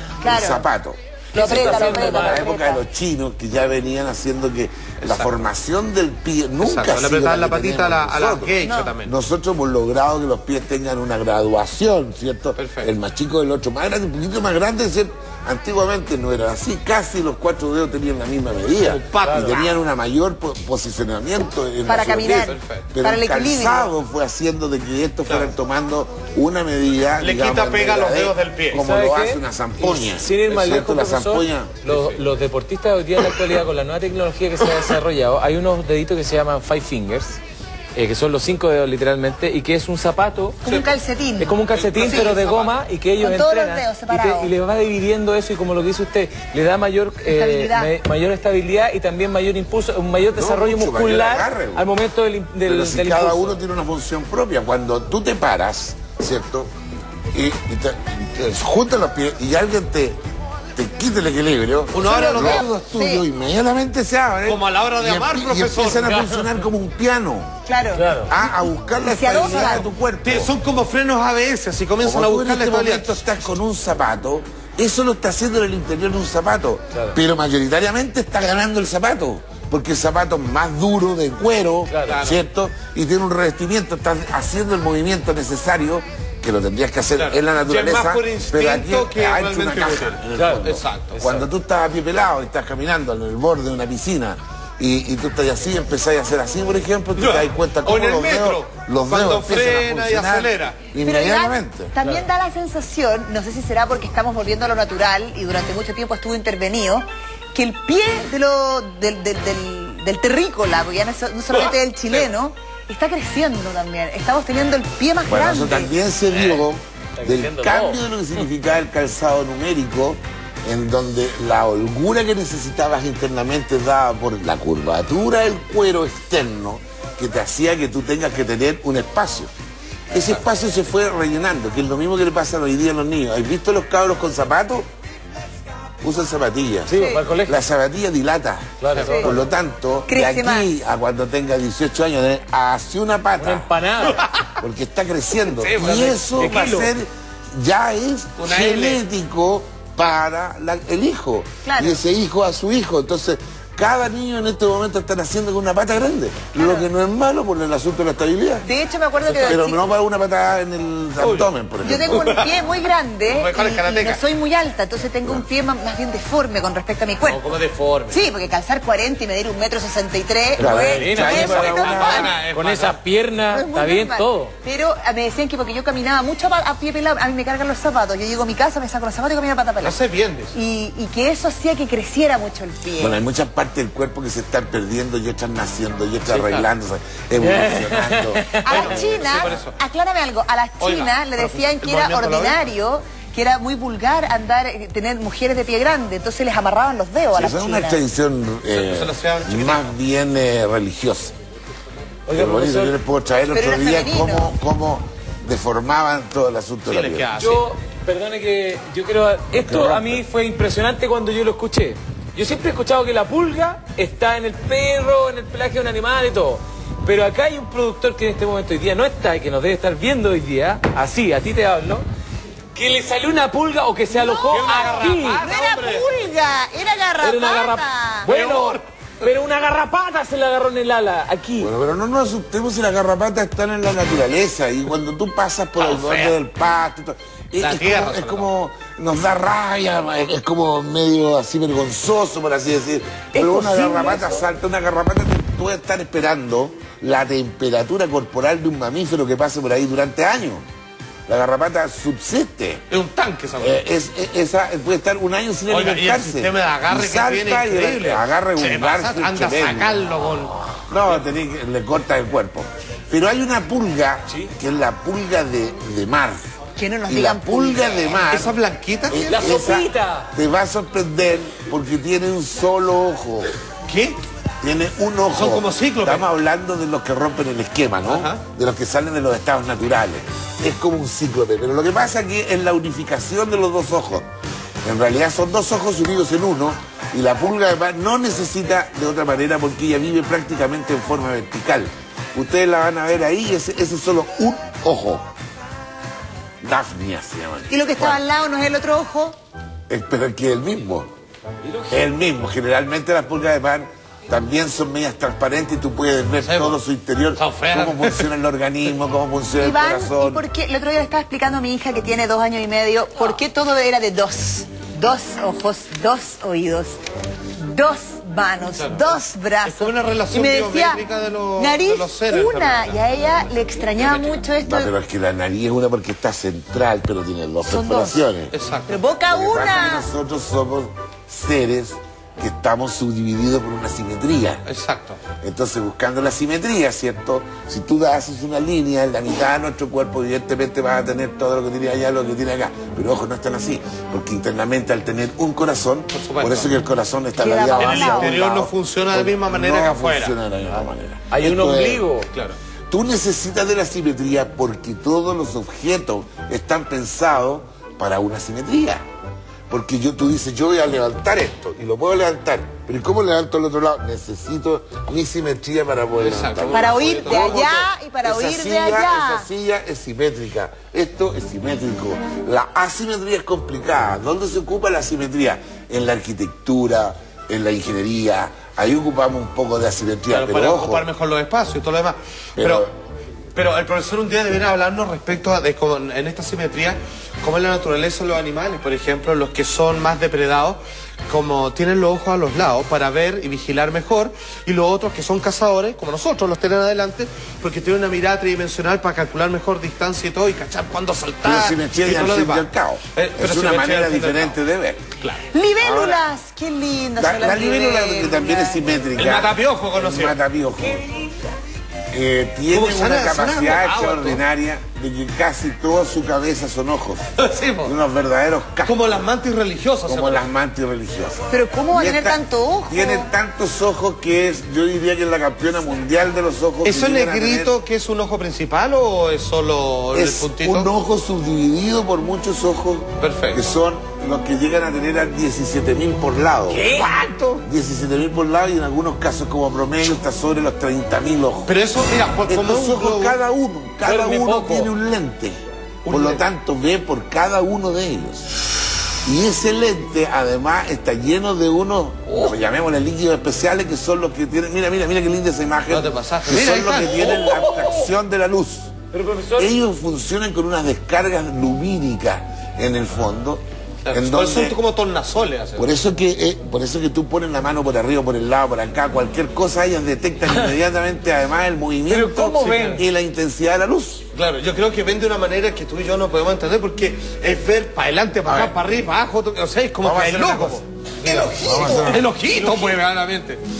Claro. el zapato. Lo aprieta, lo lo la época de los chinos que ya venían haciendo que la formación del pie nunca Exacto, ha le sido la patita a la, a la nosotros. geisha No. también. Nosotros hemos logrado que los pies tengan una graduación, ¿cierto? Perfecto. El más chico del otro más grande, un poquito más grande, ¿cierto? Antiguamente no era así, casi los cuatro dedos tenían la misma medida. Y tenían una mayor po- posicionamiento en Para la caminar. Perfecto. Pero para el el equilibrio. calzado fue haciendo de que estos fueran Claro. tomando una medida. Le digamos, quita pega a los de- dedos del pie. Como ¿Sabe lo qué? hace una zampoña. Sin ir más ¿cierto? lejos, profesor, los, los deportistas hoy día en la actualidad, con la nueva tecnología que se ha desarrollado, hay unos deditos que se llaman five fingers, eh, que son los cinco dedos literalmente, y que es un zapato. Como un calcetín. Es como un calcetín, Sí, pero de goma, y que ellos Con todos los entrenan. dedos y, te- y les va dividiendo eso, y como lo que dice usted, le da mayor, eh, Estabilidad. ma- mayor estabilidad y también mayor impulso, un mayor desarrollo muscular agarre, al momento del, del, Pero si del cada impulso. uno tiene una función propia. Cuando tú te paras, ¿cierto? Y, y te, te juntas los pies y alguien te, te quita el equilibrio. Uno abre los dedos. tuyos Sí. inmediatamente se abren. Como a la hora de amar, empie- Y profesor. empiezan a funcionar como un piano. Claro. Claro. A, a buscar la estabilidad de tu cuerpo. Son como frenos ABS, así comienzan Como a tú en buscar la este estabilidad. momento estás con un zapato, eso lo está haciendo en el interior de un zapato. Claro. Pero mayoritariamente está ganando el zapato. Porque el zapato es más duro, de cuero, Claro. ¿cierto? Y tiene un revestimiento, estás haciendo el movimiento necesario, que lo tendrías que hacer Claro. en la naturaleza. más por pero aquí que ha hecho una caja. útil. en el Claro, fondo. exacto. Cuando tú estás a pie pelado y estás caminando en el borde de una piscina y, y tú estás así, empezás a hacer así, por ejemplo, tú te das cuenta O cómo en el los metro, dedos, los cuando dedos empiezan a frena y funcionar acelera. Pero Inmediatamente. también da la sensación, no sé si será porque estamos volviendo a lo natural y durante mucho tiempo estuvo intervenido, que el pie de lo, del, del- del- del terrícola, porque ya no solamente del chileno, está creciendo también. Estamos teniendo el pie más Bueno, grande. eso también se dio del creciendo cambio todo. de lo que significaba el calzado numérico, en donde la holgura que necesitabas internamente daba por la curvatura del cuero externo, que te hacía que tú tengas que tener un espacio. Ese espacio se fue rellenando, que es lo mismo que le pasa hoy día a los niños. ¿Has visto los cabros con zapatos? Usan zapatillas. Sí, para el colegio. La zapatilla dilata. Claro, Sí. Por lo tanto, Crece de aquí a cuando tenga 18 años, hacia una pata. Una empanada. Porque está creciendo. Sí, y eso va a ser, ya es Una L. genético para la- el hijo. Claro. Y ese hijo a su hijo. Entonces, cada niño en este momento está naciendo con una pata grande. Lo que no es malo por el asunto de la estabilidad. De hecho, me acuerdo que Pero no para una pata en el abdomen, por yo ejemplo. tengo un pie muy grande y, no soy muy alta, entonces tengo un pie más, más bien deforme con respecto a mi cuerpo. O como deforme. Sí, porque calzar 40 y medir un metro 63 Claro, no es, Carolina, no es una- es Con esas piernas, No es está bien normal. todo. Pero ah, me decían que porque yo caminaba mucho a, a pie pelado, a mí me cargan los zapatos. Yo llego a mi casa, me saco los zapatos y camino a pata No pelada. se bien. Y, y que eso hacía que creciera mucho el pie. Bueno, hay muchas partes del cuerpo que se están perdiendo y otras naciendo y otras arreglándose, evolucionando. a las chinas, aclárame algo, a las chinas le decían que era ordinario, que era muy vulgar andar, eh, tener mujeres de pie grande, entonces les amarraban los dedos a las Esa es una chinas. tradición eh, más bien eh, religiosa. Oiga, yo les puedo traer otro día cómo, cómo deformaban todo el asunto Sí, de la así. Yo, perdone que yo quiero... Esto a mí fue impresionante cuando yo lo escuché. Yo siempre he escuchado que la pulga está en el perro, en el pelaje de un animal y todo. Pero acá hay un productor que en este momento hoy día no está y que nos debe estar viendo hoy día, así, a ti te hablo, que le salió una pulga o que se alojó aquí. No era pulga, era garrapata. Era una garrapata. Bueno, pero una garrapata se le agarró en el ala, aquí. Bueno, pero no nos asustemos si las garrapatas están en la naturaleza y cuando tú pasas por el borde del pasto, y todo, La es tierra, como, es sobre como nos da rabia, es, como medio así vergonzoso, por así decir. Pero una garrapata eso? salta, una garrapata te puede estar esperando la temperatura corporal de un mamífero que pase por ahí durante años. La garrapata subsiste. Es un tanque esa Eh, es, es- esa puede estar un año sin Oiga, y el alimentarse. sistema de agarre Y que tiene increíble. agarre un garfio Anda a sacarlo con... No, tenés le corta el cuerpo. Pero hay una pulga, que es la pulga de, de mar. Que no nos y digan la pulga pulga. de mar. Esa blanquita. La esa sopita. Te va a sorprender porque tiene un solo ojo. ¿Qué? Tiene un ojo. Son como cíclopes. Estamos hablando de los que rompen el esquema, ¿no? Ajá. De los que salen de los estados naturales. Es como un cíclope. Pero lo que pasa aquí es la unificación de los dos ojos. En realidad son dos ojos unidos en uno y la pulga de mar no necesita de otra manera porque ella vive prácticamente en forma vertical. Ustedes la van a ver ahí, ese, ese es solo un ojo. Daphnia se llama. Y lo que estaba Bueno, al lado no es el otro ojo. es- pero es que es el mismo. Es el mismo. Generalmente las pulgas de mar también son medias transparentes y tú puedes ver Sí, todo su interior, cómo funciona el organismo, cómo funciona Iván, el ¿y corazón. por qué? El otro día le estaba explicando a mi hija que tiene dos años y medio, ¿por qué todo era de dos? Dos ojos, dos oídos, dos manos, dos brazos. Es como una relación y me decía, de los- nariz, de los seres una. Y a ella le extrañaba mucho esto. No, pero es que la nariz es una porque está central, pero tiene dos Son dos. perforaciones. Exacto. Pero boca es que una. nosotros somos seres que estamos subdivididos por una simetría. Exacto. Entonces, buscando la simetría, ¿cierto? Si tú haces una línea en la mitad de nuestro cuerpo, evidentemente vas a tener todo lo que tiene allá, lo que tiene acá. Pero ojo, no están así. Porque internamente, al tener un corazón, por, supuesto. eso que el corazón está Queda la vida para En el lado. interior no funciona de la misma manera no que afuera. funciona de la misma manera. Hay un es- ombligo. Claro. Tú necesitas de la simetría porque todos los objetos están pensados para una simetría. Porque yo, tú dices, yo voy a levantar esto y lo puedo levantar. Pero ¿y cómo levanto al otro lado? Necesito mi simetría para poder levantarlo. Para oír de allá to- y para esa oír de silla- allá. Esa silla es simétrica. Esto es simétrico. La asimetría es complicada. ¿Dónde se ocupa la asimetría? En la arquitectura, en la ingeniería. Ahí ocupamos un poco de asimetría. Pero para ojo, ocupar mejor los espacios y todo lo demás. Pero, Pero- pero, el profesor un día debería hablarnos respecto a de cómo, en esta simetría, cómo es la naturaleza los animales, por ejemplo, los que son más depredados, como tienen los ojos a los lados para ver y vigilar mejor, y los otros que son cazadores, como nosotros, los tienen adelante, porque tienen una mirada tridimensional para calcular mejor distancia y todo, y cachar cuándo saltar. Pero y al fin. Eh, pero es una manera diferente de ver. Claro. Libélulas, qué lindas La, son las la libélula que también es simétrica. El matapiojo El conocido. matapiojo. Eh, tiene una sana- sana capacidad agua, extraordinaria de que casi toda su cabeza son ojos. Sí, unos verdaderos cascos, Como las mantis religiosas. como ¿se las mantis religiosas. Pero ¿cómo va a tener tanto ojo? Tiene tantos ojos que es, yo diría que es la campeona mundial de los ojos. ¿Eso negrito que es un ojo principal o es solo tener- el es puntito? un ojo subdividido por muchos ojos Perfecto. que son los que llegan a tener a 17.000 por lado. ¿Cuánto? 17.000 por lado y en algunos casos como promedio está sobre los 30.000 ojos. Pero eso, mira, por, Estos ojos, globo- cada uno, cada Duerme uno poco. tiene un lente. Un por lo tanto, ve por cada uno de ellos. Y ese lente, además, está lleno de unos, Oh. llamémosle líquidos especiales, que son los que tienen. Mira, mira, mira qué linda esa imagen. No te pasaste. Que Mira, son los que tienen la abstracción de la luz. Pero profesor, Ellos funcionan con unas descargas lumínicas en el fondo. Son como tornasoles. por eso que eh, por eso que tú pones la mano por arriba, por el lado, por acá, cualquier cosa, ellas detectan inmediatamente además el movimiento Pero ¿cómo ven? y la intensidad de la luz. Claro, yo creo que ven de una manera que tú y yo no podemos entender porque es ver para adelante, para acá, para arriba, para abajo, o sea, es como que el loco. El ojito, el ojito, pues, claramente.